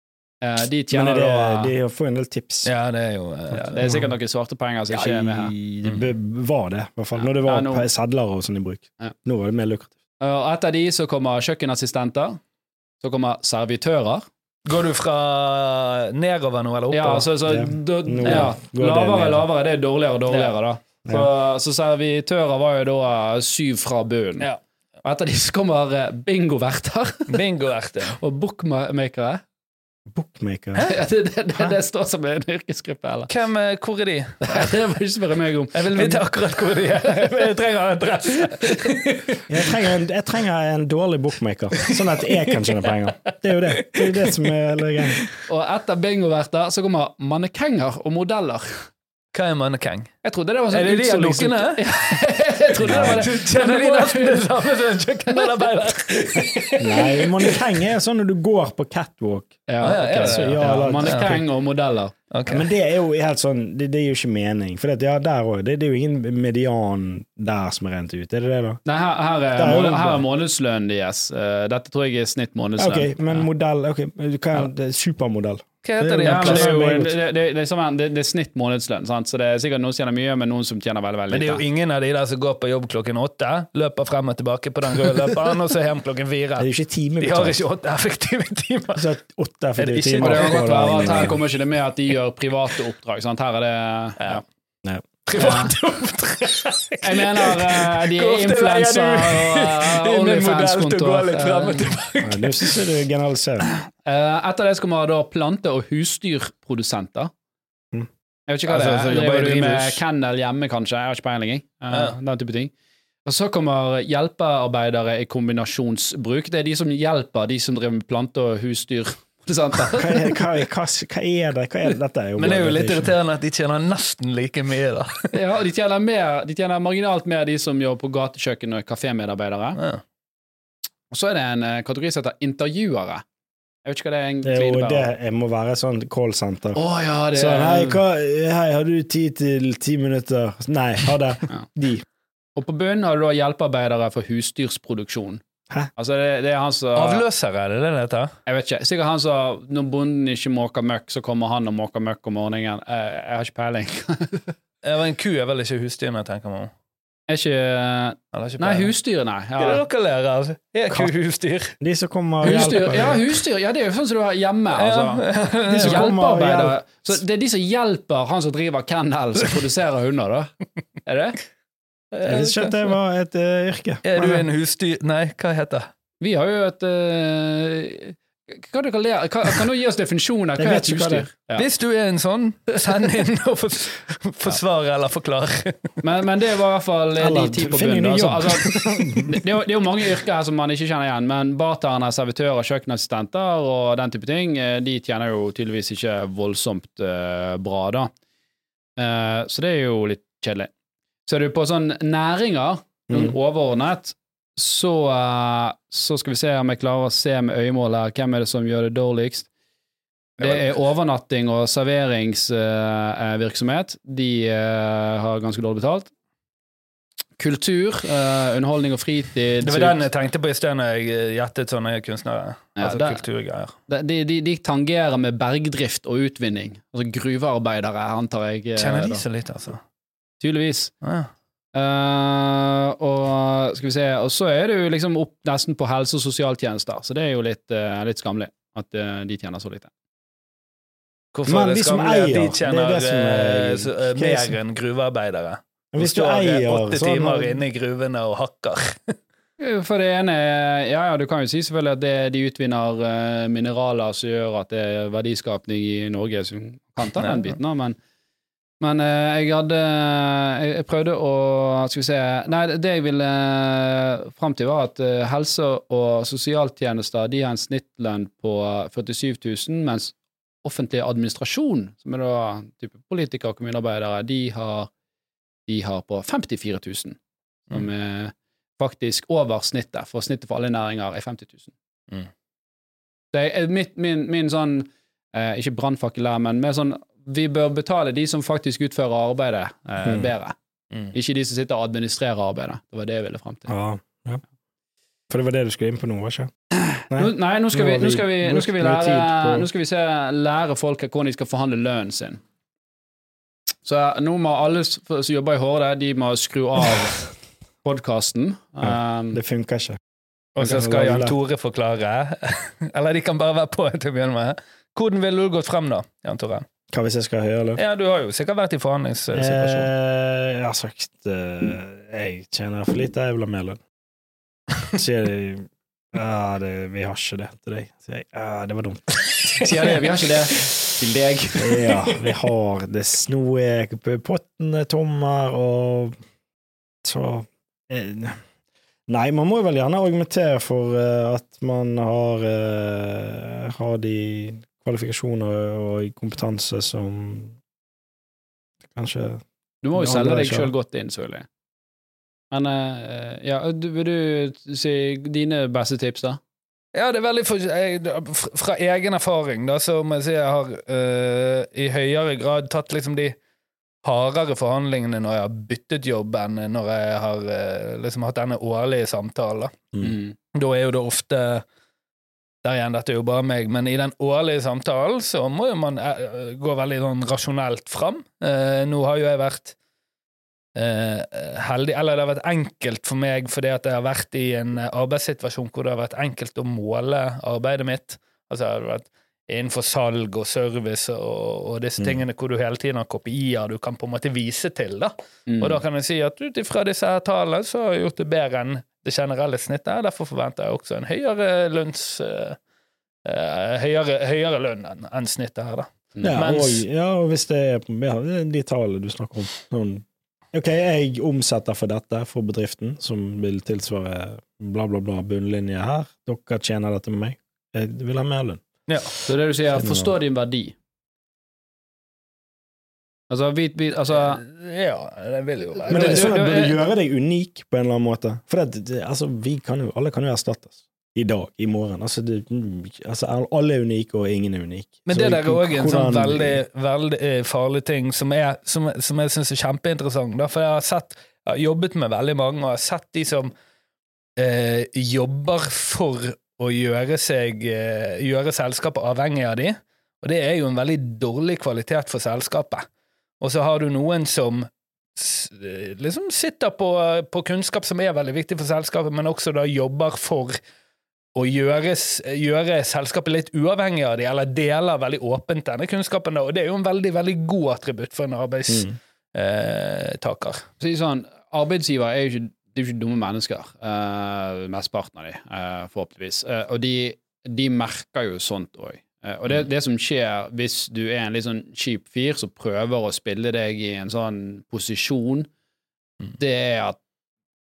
Uh, de Men tjener er det, da de får en del tips. Ja, det er jo eh, ja, Det er sikkert noen svarte penger som ikke er med her. det var det, i hvert fall. Ja. Når det Ja, nå- sedler og sånn i bruk. Ja. Nå var det mer lukrativt. Eh, Og etter de så kommer kjøkkenassistenter. Så kommer servitører. Går du fra nedover nå, eller oppover? Ja, så, så Ja. da, ja, lavere lavere, det er dårligere og dårligere, da. Så, så servitører var jo da syv fra bunnen. Ja. Og etter de så kommer bingoverter. bingoverter Bingo-erte. og bookmakere. Bookmaker. Hæ? det, det, det, det står som en yrkesgruppe, eller? Hvem, eh, hvor er de? Det må du ikke spørre meg om. Jeg vil vite akkurat hvor de er. Jeg trenger adresse. Jeg trenger, en, jeg trenger en dårlig bookmaker, sånn at jeg kan tjene penger. Det er jo det. Det er det som er greia. Og etter bingoverter så kommer mannekenger og modeller. Hva er mannekeng? Jeg trodde det var sånn Er det de av dukkene? Ja, jeg trodde det var det. Kjenner de nesten det samme som en kjøkkenmedarbeider? Nei, mannekeng er sånn når du går på catwalk. Ja, ja, er det? ja, Ja, Mannekeng og modeller. Ok. Men det er jo helt sånn Det, det gir jo ikke mening. For det, ja, der òg. Det, det er jo ingen median der som er rent ut. Er det det, da? Nei, her, her, er, er måned, her er månedslønnen deres. Eh, dette tror jeg er snitt månedslønn. Ok, men Ja. modell ok, hva er det? Supermodell. Hva heter det Ja, det, er jo, det, det, det, er det, det er snitt månedslønn, sant? så det er sikkert noen som tjener mye, men noen som tjener veldig veldig lite. Men det er jo ingen av de der som går på jobb klokken åtte, løper frem og tilbake på den røde løperen, og så hjem klokken fire. Det er jo ikke De har ikke åtte effektive timer. Så åtte det effektive ikke- timer. Det være at her kommer ikke det med at de gjør private oppdrag. Sant? Her er det ja. Ja. Private oppdrag. Jeg mener eh, de er ofte influenser og OnlyFans-kontoer. Nå syns jeg du generaliserer. Eh, etter det så ha da plante- og husdyrprodusenter. Mm. Jeg vet ikke hva Altså, det er. jobber Driver i du med kennel hjemme, kanskje? Jeg har ikke peiling. Eh. Den type ting. Og så kommer hjelpearbeidere i kombinasjonsbruk. Det er de som hjelper de som driver med plante- og husdyrprodusenter. Hva er, hva, er, hva, hva er det? Hva er det? Dette er jo Men det er jo litt irriterende at de tjener nesten like mye, da. ja, og de tjener, mer, de tjener marginalt mer, de som jobber på gatekjøkken og kafémedarbeidere. Ja. Og så er det en eh, kategori som heter intervjuere. Jeg vet ikke hva det Det en er jo det jeg må være sånn callsenter. Oh, ja, det Sånn, hei, hei, har du tid til ti minutter? Nei, ha det. Ja. De. Og på bunnen har du da hjelpearbeidere for husdyrsproduksjon. Hæ? Altså det, det er han som Avløsere, er det det det heter? Jeg vet ikke. Sikkert han som Når bonden ikke måker møkk, så kommer han og måker møkk om morgenen. Jeg, Jeg har ikke peiling. Ja, En ku er vel ikke husdyrene, tenker man. Er ikke Eller ikke Nei, husdyr, nei. Er det Ja. dere ler av? Er ku Katt. husdyr? De som kommer og Husdyr, hjelper. ja, husdyr. Ja, det er jo sånn som du har hjemme. Altså. De som Hjelpearbeidere. Så det er de som hjelper han som driver kennel, som produserer hunder, da? Er det? Jeg visste ikke at det var et uh, yrke. Er du en husdyr... Nei, hva heter det? Vi har jo et uh, Hva dere ler Kan, kan du gi oss definisjoner? Hva er vet et hva det husdyr? Ja. Hvis du er en sånn, send inn og fors forsvar eller forklar. Men, men det var i hvert fall eh, de ti på bunnen. Altså, altså, det, det er jo mange yrker her som man ikke kjenner igjen, men bartendere, servitører, kjøkkenassistenter og den type ting, de tjener jo tydeligvis ikke voldsomt uh, bra, da. Uh, så det er jo litt kjedelig. Så er du på sånn næringer, noen Mm. overordnet, så, eh, så skal vi se om jeg klarer å se med øyemål her, hvem er det som gjør det dårligst? Det er overnatting og serveringsvirksomhet. De eh, har ganske dårlig betalt. Kultur, eh, underholdning og fritid. Det var den jeg tenkte på i sted når jeg eh, gjettet sånne kunstnere. Ja, altså det- kulturgreier. De, de, de tangerer med bergdrift og utvinning. Altså gruvearbeidere, antar jeg. Kjenner de så litt, altså? Tydeligvis. Ja. Uh, og skal vi se Og så er det jo liksom opp nesten på helse- og sosialtjenester, så det er jo litt, uh, litt skammelig at uh, de tjener så lite. Hvorfor Men er det de som skammelig at eier, de det er tjener det som er så, eh, casen. mer enn gruvearbeidere? Hvis du står, eh, eier åtte sånn timer inne i gruvene og hakker. For det ene Ja, ja, du kan jo si selvfølgelig at det, de utvinner mineraler som gjør at det er verdiskapning i Norge, Som kan ta den biten, da, men men eh, jeg hadde jeg, jeg prøvde å Skal vi se Nei, det jeg ville uh, fram til, var at eh, helse- og sosialtjenester de har en snittlønn på 47 000, mens offentlig administrasjon, som er da type politikere og kommunearbeidere, de har, de har på 54 000, som er faktisk over snittet, for snittet for alle næringer er 50 000. Mm. Det er mitt, min, min sånn, eh, ikke brannfakkel her, men med sånn, vi bør betale de som faktisk utfører arbeidet eh, Mm. bedre. Mm. Ikke de som sitter og administrerer arbeidet. Det var det jeg ville fram til. Ja, ja. For det var det du skulle inn på nå, var ikke Nei. Nå, nei, nå skal, Nå vi, nå skal vi, nå skal vi brukt mye tid lære, skal vi se, lære folk hvordan de skal forhandle lønnen sin. Så nå må alle som jobber i Horde, de må skru av podkasten. Ja, Um, Det funker ikke. Og så skal Jan Tore forklare. Eller de kan bare være på til å begynne med. Hvordan ville du gått frem, da, Jan Tore? Hva hvis jeg skal ha høyere lønn? Ja, du har jo sikkert vært i forhandlingssituasjon. Eh, jeg har sagt eh, jeg tjener for lite, jeg vil ha mer lønn. Sier de ja, det, vi har ikke det til deg. Sier jeg ja, det var dumt. sier de vi har ikke det til deg. Ja, vi har det Nå er potten tommer, tom og så eh, Nei, man må jo vel gjerne argumentere for uh, at man har, uh, har de kvalifikasjoner og kompetanse som kanskje Du må jo selge deg sjøl godt inn, selvfølgelig. Men eh, ja, vil du si dine beste tips, da? Ja, det er veldig for, jeg, Fra egen erfaring, da, så må jeg si jeg har øh, i høyere grad tatt liksom de hardere forhandlingene når jeg har byttet jobb, enn når jeg har øh, liksom hatt denne årlige samtalen. da. Mm. Da er jo det ofte Der igjen, dette er jo bare meg, men i den årlige samtalen så må jo man eh, gå veldig sånn rasjonelt fram. Eh, nå har jo jeg vært eh, heldig, eller det har vært enkelt for meg fordi at jeg har vært i en arbeidssituasjon hvor det har vært enkelt å måle arbeidet mitt. Altså jeg har vært innenfor salg og service og, og disse Mm. tingene hvor du hele tiden har kopier du kan på en måte vise til. da. Mm. Og da kan jeg si at ut ifra disse her tallene så har jeg gjort det bedre enn det generelle snittet. Derfor forventer jeg også en høyere lønns... eh, eh, høyere, høyere lønn enn en snittet her, da. Ja, Mens- og, ja, og hvis det er ja, de tallene du snakker om sånn, Ok, jeg omsetter for dette for bedriften, som vil tilsvare bla, bla, bla bunnlinje her. Dere tjener dette med meg. Jeg vil ha mer lønn. Ja. Så det du sier, er forstå din verdi. Altså, hvit, hvit, altså ja, det vil jo være Men det er sånn at du- burde gjøre deg unik på en eller annen måte. For det, det, altså, vi kan jo, alle kan jo erstattes. I dag, i morgen. Altså, det, altså, alle er unike, og ingen er unik. Men Så det der er òg en sånn veldig, veldig eh, farlig ting som, er, som, som jeg syns er kjempeinteressant. Da. For jeg har sett, jeg har jobbet med veldig mange, og jeg har sett de som eh, jobber for å gjøre seg eh, gjøre selskapet avhengig av de, og det er jo en veldig dårlig kvalitet for selskapet. Og så har du noen som liksom sitter på, på kunnskap som er veldig viktig for selskapet, men også da jobber for å gjøre, gjøre selskapet litt uavhengig av dem, eller deler veldig åpent denne kunnskapen. Da. Og det er jo en veldig veldig god attributt for en arbeidstaker. Mm. Eh, sånn, Arbeidsgiver er jo ikke, er jo ikke dumme mennesker, eh, mesteparten av dem, eh, forhåpentligvis. Eh, og de, de merker jo sånt òg. Og det, det som skjer hvis du er en litt sånn kjip fyr som prøver å spille deg i en sånn posisjon, det er at